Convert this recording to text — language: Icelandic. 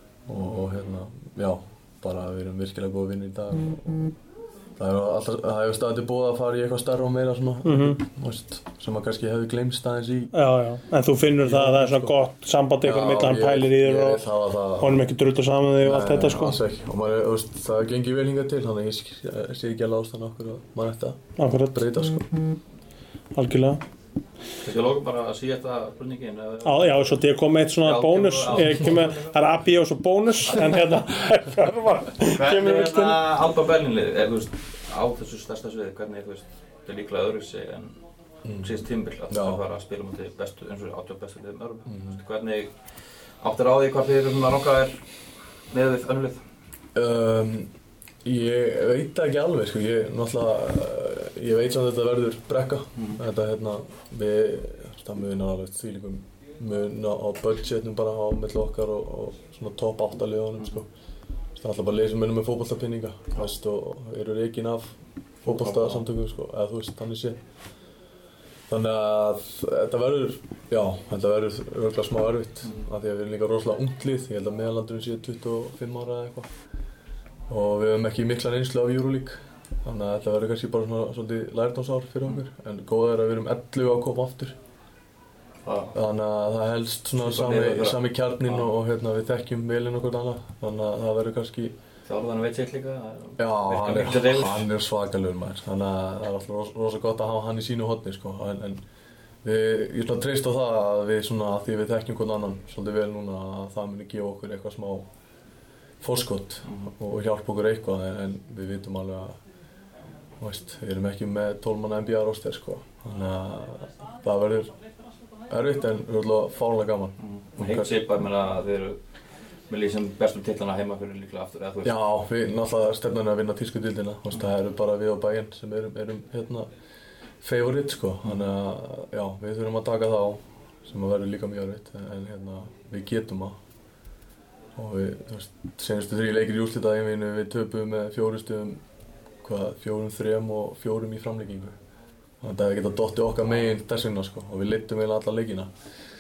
og, og hérna, já bara við erum virkilega góð vinn í dag og, og það hefur alltaf, það hefur staðið búið að fara í eitthvað starra og meira svona mm Mhm. veist, sem að kannski hefði gleymst aðeins í Já, já, en þú finnur það að það er svona gott samband ykkur mitt, hann pælir í þér ég, og það var það honum ekki drullu saman þig og allt Nei, þetta sko alls ekki. og maður, er, þú veist, það gengi vel hingað til þannig að ég sk- sé ekki alveg ástæðan okkur og maður ætti að Akkurat, breyta sko algjörlega Þetta er lókum bara að síða þetta spurningin Á, Já, svo því að koma með eitt svona Já, bónus kemur- já. Ég kemur, það er AB og svo bónus en hérna, hver var kemur Hvernig við er stund það Alba Berlinlið er, þú veist, á þessu stærsta sviði hvernig þú veist, þetta er líklega öðru sig en síðast tímbil að Mm. Já. það var að spila mútið bestu eins og áttu bestu liðum öðrum mm -hmm. hvernig áttir á því hvað fyrir svona ranga er með við önnulið Um, ég veit það ekki alveg, sko, ég náttúrulega, uh, ég veit samt að þetta verður brekka, þetta hérna, við, það munar alveg þvílingum mun á budgetnum bara á mill okkar og, og svona top 8 liðunum, sko. Það er alltaf bara lið sem munum með fótboltapinninga, þú veist, og eru reikin af fótboltasamtökum, sko, eða þú veist, þannig sé. Þannig að þetta verður, já, þetta verður örgulega smá erfitt, af því að við erum líka rosalega ungt lið, ég held að meðalandurinn sé 25 ára eða eitthvað og við höfum ekki mikla reynslu af Euroleague þannig að þetta verður kannski bara svona svolítið lærdómsár fyrir Mm. okkur en góða er að við erum 11 að koma aftur þannig að það helst svona Slípa niður sami, bara. sami kjarnin og, og hérna, við þekkjum velin okkur annað þannig að það verður kannski þjálfðan veit ég líka já, Virkar hann miklu er, reiður. hann er svakalur maður þannig að það er alltaf rosa, rosa gott að hafa hann í sínu hotni sko. en, en við, ég ætla að treysta á það að við svona að því við þekkjum hvern annan svolítið vel núna að það muni gefa okkur eitthvað smá fórskott Mm. og hjálpa okkur eitthvað en, en við vitum alveg að þú veist, við erum ekki með 12 manna NBA roster sko. þannig að það verður erfitt en við erum fálega gaman Mm. heit sipað með að þið eru með lísum bestu titlana heima fyrir líklega aftur eða þú veist Já, við náttúrulega stefnum að vinna tísku dildina og það eru bara við og bæinn sem erum, erum hérna, favorite sko þannig að já, við þurfum að taka það á sem að verður líka mjög erfitt en hérna, við getum að og við, þú veist, senastu þrý leikir í úrslitaðinvinu við töpum með fjóru stöðum hvað, fjórum þrem og fjórum í framlíkingu þannig að það hefði getað dottið okkar megin þess vegna sko, og við litum eiginlega alla leikina